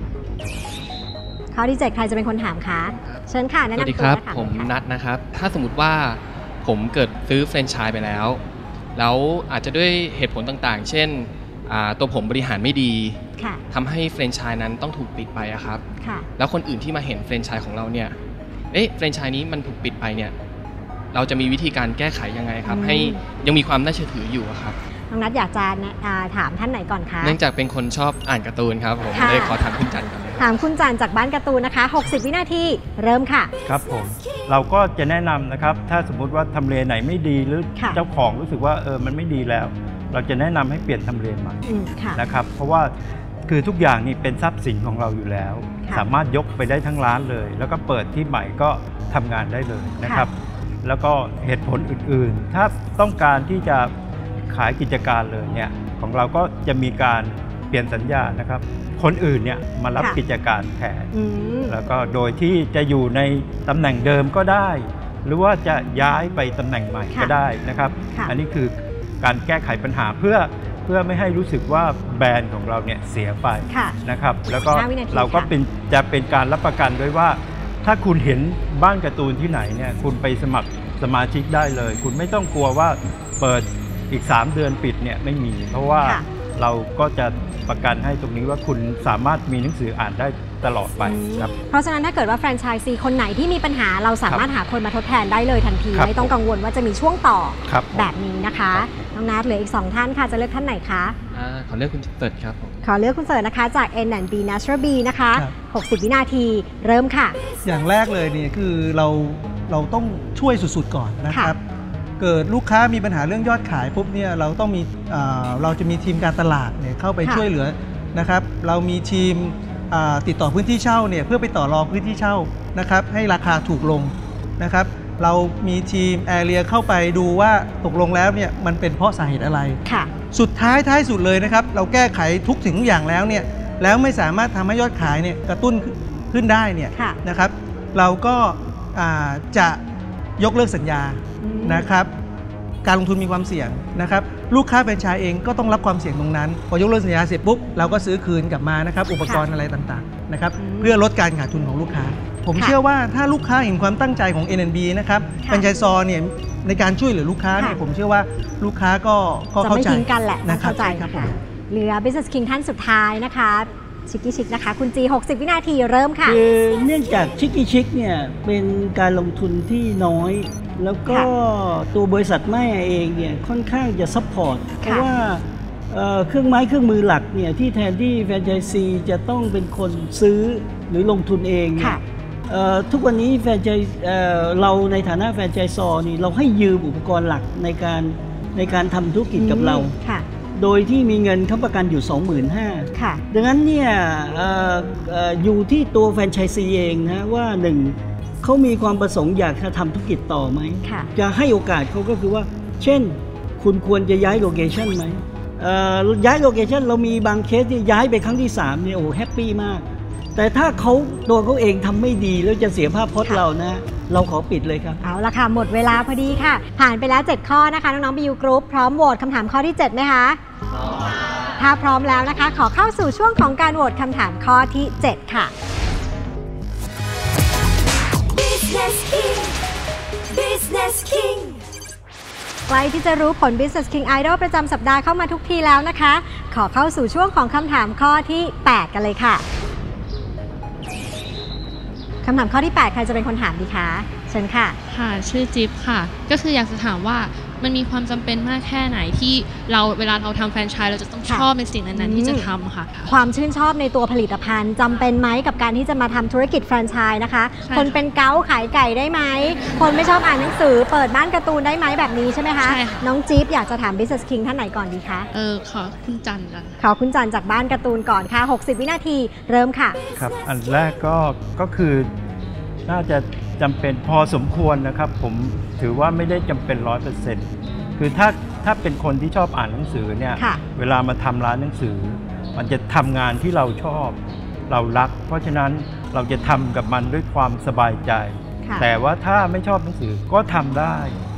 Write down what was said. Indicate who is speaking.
Speaker 1: ข้อที่ 7 ใครจะเป็นคนถามคะ เชิญค่ะแนะ
Speaker 2: สวัส
Speaker 1: นำ
Speaker 2: ดี
Speaker 1: ตั
Speaker 2: ควรับ
Speaker 1: และถาม
Speaker 2: ผม
Speaker 1: เลยค่ะ
Speaker 2: นัทนะครับ ถ้าสมมติว่าผมเกิดซื้อแฟรนไชส์ไปแล้ว แล้วอาจจะด้วยเหตุผลต่างๆ เช่นอ่าตัวผมบริหารไม่ดี
Speaker 1: ค่ะ
Speaker 2: ทำให้แฟรนไชส์นั้นต้องถูกปิดไปอะครับ
Speaker 1: ค่ะ
Speaker 2: แล้วคนอื่นที่มาเห็นแฟรนไชส์ของเราเนี่ย เอ๊ะแฟรนไชส์นี้มันถูกปิดไปเนี่ย เราจะมีวิธีการแก้ไขยังไงครับ
Speaker 1: อืม
Speaker 2: ให้ยังมีความน่าเชื่อถืออยู่อะครับ
Speaker 1: น้องนัทอยากจะแนะอ่าถามท่านไหนก่อนคะ
Speaker 2: เนื่องจากเป็นคนชอบอ่านการ์ตูนครับผม
Speaker 1: ค่ะ
Speaker 2: เลยขอถามคุณจันทร์ก่อนเลยครับ
Speaker 1: ถามคุณจันจากบ้านการ์ตูนนะคะ 60 วินาทีเริ่มค่ะ
Speaker 3: ครับผม เราก็จะแนะนำนะครับ ถ้าสมมุติว่าทำเลไหนไม่ดีหรือ
Speaker 1: ค่ะ
Speaker 3: เจ้าของรู้สึกว่าเออมันไม่ดีแล้ว เราจะแนะนำให้เปลี่ยนทำเลใหม่
Speaker 1: อืมค่ะ
Speaker 3: นะครับ เพราะว่าคือทุกอย่างนี่เป็นทรัพย์สินของเราอยู่แล้ว
Speaker 1: ค่ะ
Speaker 3: สามารถยกไปได้ทั้งร้านเลย แล้วก็เปิดที่ใหม่ก็ทำงานได้เลยนะครับ แล้วก็เหตุผลอื่นๆ ถ้าต้องการที่จะขายกิจการเลยเนี่ยของเราก็จะมีการเปลี่ยนสัญญานะครับ คนอื่นเนี่ยมารับ
Speaker 1: ค่ะ
Speaker 3: กิจการแทน
Speaker 1: อืม
Speaker 3: แล้วก็โดยที่จะอยู่ในตำแหน่งเดิมก็ได้ หรือว่าจะย้ายไปตำแหน่งใหม่
Speaker 1: ค่ะ
Speaker 3: ก็ได้นะครับ
Speaker 1: ค่ะ
Speaker 3: อันนี้คือการแก้ไขปัญหาเพื่อเพื่อไม่ให้รู้สึกว่าแบรนด์ของเราเนี่ยเสียไป
Speaker 1: ค่ะ
Speaker 3: นะครับแล้วก็
Speaker 1: ห้าวินาที
Speaker 3: เราก็
Speaker 1: ค่ะ
Speaker 3: เป็นจะเป็นการรับประกันด้วยว่า ถ้าคุณเห็นบ้านการ์ตูนที่ไหนเนี่ยคุณไปสมัครสมาชิกได้เลย คุณไม่ต้องกลัวว่าเปิดอีก 3 เดือนปิดเนี่ยไม่มี เพราะว่า
Speaker 1: ค่ะ
Speaker 3: เราก็จะประกันให้ตรงนี้ว่าคุณสามารถมีหนังสืออ่านได้ ตลอดไปครับ
Speaker 1: เพราะฉะนั้นถ้าเกิดว่าแฟรนไชส์ซีคนไหนที่มีปัญหาเราสามารถหาคนมาทดแทนได้เลยทันที
Speaker 3: ครับ
Speaker 1: ไม่ต้องกังวลว่าจะมีช่วงต่อ
Speaker 3: ครับผม
Speaker 1: แบบนี้นะคะน้องนัทเหลืออีก 2 ท่านค่ะจะเลือกท่านไหนคะ
Speaker 2: อ่าขอเลือกคุณเติร์ดครับผม
Speaker 1: ขอเลือกคุณเสิร์ชนะคะจาก N&B Natural B นะคะ
Speaker 4: ครับ
Speaker 1: 60 วินาทีเริ่มค่ะ
Speaker 4: อย่างแรกเลยเนี่ยคือเราเราต้องช่วยสุดๆก่อนนะครับเกิดลูกค้ามีปัญหาเรื่องยอดขายปุ๊บเนี่ยเราต้องมีเอ่อเราจะมีทีมการตลาดเนี่ยเข้าไป
Speaker 1: ค่ะ
Speaker 4: ช่วยเหลือนะครับ เรามีทีมอ่า ติดต่อพื้นที่เช่าเนี่ยเพื่อไปต่อรองพื้นที่เช่านะครับให้ราคาถูกลงนะครับเรามีทีมแอเรียเข้าไปดูว่าตกลงแล้วเนี่ยมันเป็นเพราะสาเหตุอะไร
Speaker 1: ค่ะ
Speaker 4: สุดท้ายท้ายสุดเลยนะครับ เราแก้ไขทุกสิ่งทุกอย่างแล้วเนี่ยแล้วไม่สามารถทำให้ยอดขายเนี่ยกระตุ้นขึ้นได้เนี่ย
Speaker 1: ค่ะ
Speaker 4: นะครับ เราก็อ่าจะยกเลิกสัญญา
Speaker 1: อืม
Speaker 4: นะครับ การลงทุนมีความเสี่ยงนะครับ ลูกค้าแฟรนไชส์เองก็ต้องรับความเสี่ยงตรงนั้น พอยกเลิกสัญญาเสร็จปุ๊บเราก็ซื้อคืนกลับมานะครับอุปกรณ์อะไรต่างๆนะครับ
Speaker 1: อืม
Speaker 4: เพื่อลดการขาดทุนของลูกค้า ผม
Speaker 1: ค่ะ
Speaker 4: เชื่อว่าถ้าลูกค้าเห็นความตั้งใจของ NNB นะครับ
Speaker 1: ค่ะ
Speaker 4: แฟรนไชส์ซอเนี่ยในการช่วยเหลือลูกค้าเนี่ย
Speaker 1: ค่ะ
Speaker 4: ผมเชื่อว่าลูกค้าก็ก็
Speaker 1: จะ
Speaker 4: เข้า
Speaker 1: ไม่
Speaker 4: ใจ
Speaker 1: ทิ้งกันแหละต้อ
Speaker 4: นะ
Speaker 1: ง
Speaker 4: ครับ
Speaker 1: เข้าใจ
Speaker 4: ครับผ
Speaker 1: ค่ะ
Speaker 4: ม
Speaker 1: เหลือ Business King ท่านสุดท้ายนะคะ ชิคกี้ชิคนะคะ คุณจี 60 วินาทีเริ่มค่ะ
Speaker 5: คือเนื่องจากชิคกี้ชิคเนี่ยเป็นการลงทุนที่น้อย แล้วก็
Speaker 1: ค่ะ
Speaker 5: ตัวบริษัทแม่เองเนี่ยค่อนข้างจะซัพพอร์ตเพ
Speaker 1: ค่ะ
Speaker 5: ราะว่าเอ่อเครื่องไม้เครื่องมือหลักเนี่ยที่แทนที่แฟรนไชส์ซีจะต้องเป็นคนซื้อหรือลงทุนเองเนี่ย
Speaker 1: ค่ะ
Speaker 5: เอ่อทุกวันนี้แฟรนไชส์เอ่อเราในฐานะแฟรนไชส์ซอนี่เราให้ยืมอุปกรณ์หลักในการในการทำธุรกิจกับเรา
Speaker 1: ค่ะ
Speaker 5: โดยที่มีเงินค้ำประกันอยู่ 25,000
Speaker 1: ค่ะ
Speaker 5: ดังนั้นเนี่ยเอ่อเอ่ออยู่ที่ตัวแฟรนไชส์ซีเองนะว่าหนึ่งเขามีความประสงค์อยากจะทำธุรกิจต่อไหม
Speaker 1: ค่ะ
Speaker 5: จะให้โอกาสเขาก็คือว่า เช่น คุณควรจะย้ายโลเคชันไหมเอ่อย้ายโลเคชันเรามีบางเคสที่ย้ายไปครั้งที่3เนี่ยโอ้แฮปปี้มาก แต่ถ้าเขาตัวเขาเองทำไม่ดีแล้วจะเสียภาพพจน์
Speaker 1: ค่ะ
Speaker 5: เรานะ เราขอปิดเลยครับ
Speaker 1: เอาละค่ะ หมดเวลาพอดีค่ะ ผ่านไปแล้ว 7 ข้อนะคะ น้องๆบิวกรุ๊ปพร้อมโหวตคำถามข้อที่ 7 ไหมคะถ้าพร้อมแล้วนะคะ ขอเข้าสู่ช่วงของการโหวตคำถามข้อที่ 7 ค่ะ
Speaker 6: Business King Business King
Speaker 1: ใกล้ที่จะรู้ผล Business King Idol ประจำสัปดาห์เข้ามาทุกทีแล้วนะคะ ขอเข้าสู่ช่วงของคำถามข้อที่ 8 กันเลยค่ะ คำถามข้อที่ 8 ใครจะเป็นคนถามดีคะเชิญค่ะ
Speaker 7: ค่ะ ชื่อจิ๊บค่ะ ก็คืออยากจะถามว่ามันมีความจำเป็นมากแค่ไหนที่เราเวลาเราทำแฟรนไชส์เราจะต้อง
Speaker 1: ค่ะ
Speaker 7: ชอบในสิ่งนั้นๆที่จะ
Speaker 1: อืม
Speaker 7: ทำค่ะ
Speaker 1: ความชื่นชอบในตัวผลิตภัณฑ์จำเป็นไหมกับการที่จะมาทำธุรกิจแฟรนไชส์นะคะ
Speaker 7: ใช่ค่ะ
Speaker 1: คนเป็นเกาต์ขายไก่ได้ไหม คนไม่ชอบอ่านหนังสือ เปิดบ้านการ์ตูนได้ไหมแบบนี้ใช่ไหมคะ
Speaker 7: ใช่ค่ะ
Speaker 1: น้องจิ๊บอยากจะถาม Business King ท่านไหนก่อนดีคะ
Speaker 7: เออขอคุณจันทร์กัน
Speaker 1: ขอคุณจันจากบ้านการ์ตูนก่อนค่ะ 60 วินาทีเริ่มค่ะ
Speaker 3: ครับ อันแรกก็ก็คือ น่าจะจำเป็นพอสมควรนะครับ ผมถือว่าไม่ได้จำเป็นร้อยเปอร์เซ็นต์คือถ้าถ้าเป็นคนที่ชอบอ่านหนังสือเนี่ย
Speaker 1: ค่ะ
Speaker 3: เวลามาทำร้านหนังสือ มันจะทำงานที่เราชอบ เรารัก เพราะฉะนั้นเราจะทำกับมันด้วยความสบายใจ
Speaker 1: ค่ะ
Speaker 3: แต่ว่าถ้าไม่ชอบหนังสือก็ทำได้